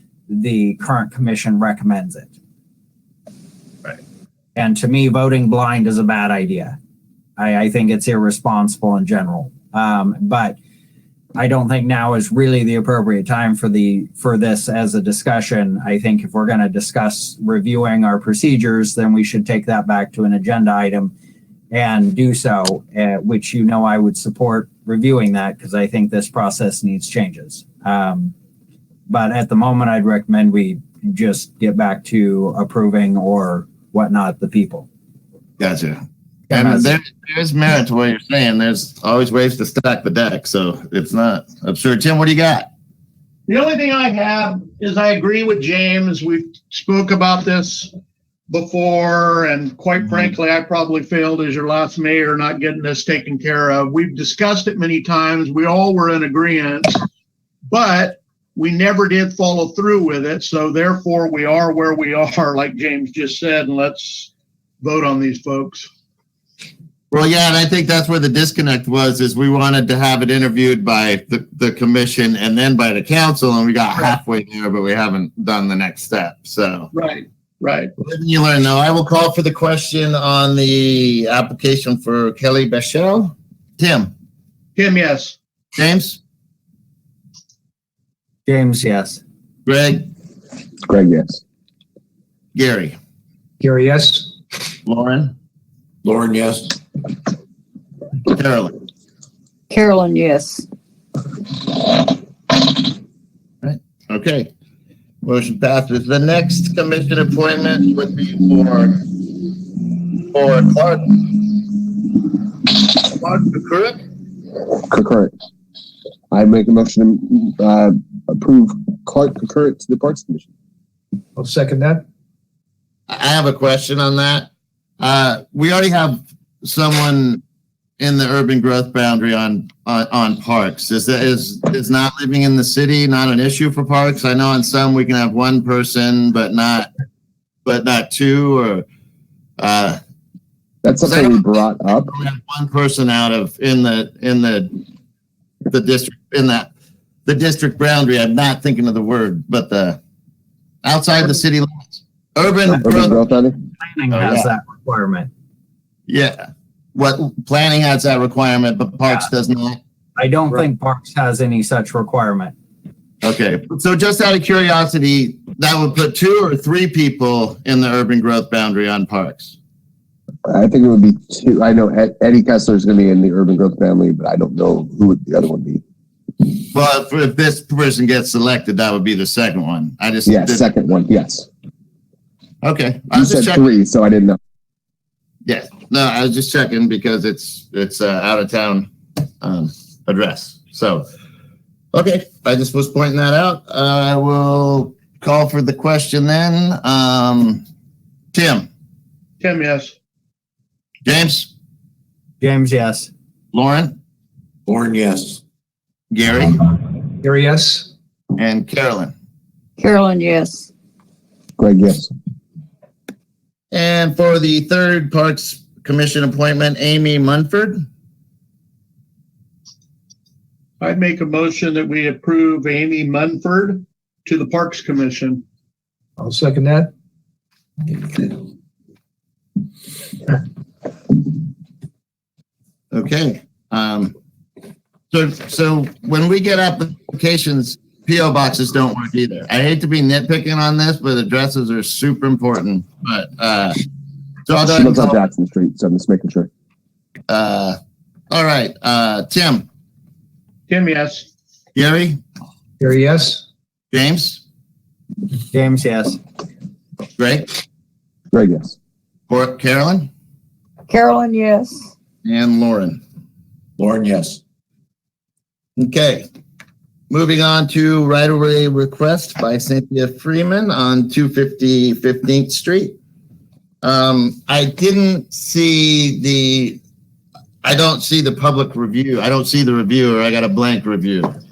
the current commission recommends it. Right. And to me, voting blind is a bad idea. I, I think it's irresponsible in general. Um, but I don't think now is really the appropriate time for the for this as a discussion. I think if we're going to discuss reviewing our procedures, then we should take that back to an agenda item and do so, uh, which you know I would support reviewing that because I think this process needs changes. Um, but at the moment, I'd recommend we just get back to approving or whatnot the people. Gotcha. And And that's- there, there's merit to what you're saying. There's always ways to stack the deck, so it's not absurd. Tim, what do you got? The only thing I have is I agree with James. We've spoke about this before, and quite frankly, I probably failed as your last mayor not getting this taken care of. We've discussed it many times. We all were in agreement, but we never did follow through with it. So therefore, we are where we are, like James just said, and let's vote on these folks. Well, yeah, and I think that's where the disconnect was, is we wanted to have it interviewed by the, the commission and then by the council, and we got halfway there, but we haven't done the next step, so. Right. Right. Live and You learn, though. I will call for the question on the application for Kelly Bechel. Tim, Tim, yes. James, James, yes. Greg, Greg, yes. Gary, Gary, yes. Lauren, Lauren, yes. Carolyn. Carolyn, yes. Okay. Motion passes. The next commission appointment would be for, for Clark. Clark McCurrick? Concurrent. I make a motion to uh, approve Clark Concurrent to the Parks Commission. I'll second that. I I have a question on that. Uh, we already have someone in the urban growth boundary on, on, on parks. Is that, is, is not living in the city not an issue for parks? I know on some we can have one person, but not, but not two or, uh, That's something we brought up. only have one person out of in the in the the district in that the district boundary. I'm not thinking of the word, but the outside the city limits, urban Urban growth. Growth Boundary. Planning Oh, has yeah. that requirement. Yeah, what planning has that requirement, but parks does not. I don't think Parks has any such requirement. Okay, so just out of curiosity, that would put two or three people in the urban growth boundary on parks. I think it would be two. I know Ed- Eddie Kessler is going to be in the Urban Growth family, but I don't know who would the other one be. Well, if, if this person gets selected, that would be the second one. I just Yeah, did- second one. Yes. okay. I You was just said checking. three, so I didn't know. Yeah, no, I was just checking because it's, it's uh, out of town um, address. So, okay, I just was pointing that out. I will call for the question then. Um, Tim, Tim, yes. James, James, yes. Lauren, Lauren, yes. Gary, Gary, yes. and Carolyn. Carolyn, yes. Greg, yes. And for the third Parks Commission appointment, Amy Munford. I'd make a motion that we approve Amy Munford to the Parks Commission. I'll second that. Okay. Um, so, so when we get applications, PO boxes don't work either. I hate to be nitpicking on this, but addresses are super important, but, uh, so I'll go She ahead and lives on call, Jackson Street, so I'm just making sure. uh, all right, uh, Tim, Tim, yes. Gary, Gary, yes. James, James, yes. Greg, Greg, yes. Cor- Carolyn, Carolyn, yes. and Lauren. Lauren, yes. Okay. Moving on to right-of-way request by Cynthia Freeman on 250 15th Street. Um, I didn't see the, I don't see the public review. I don't see the reviewer. I got a blank review.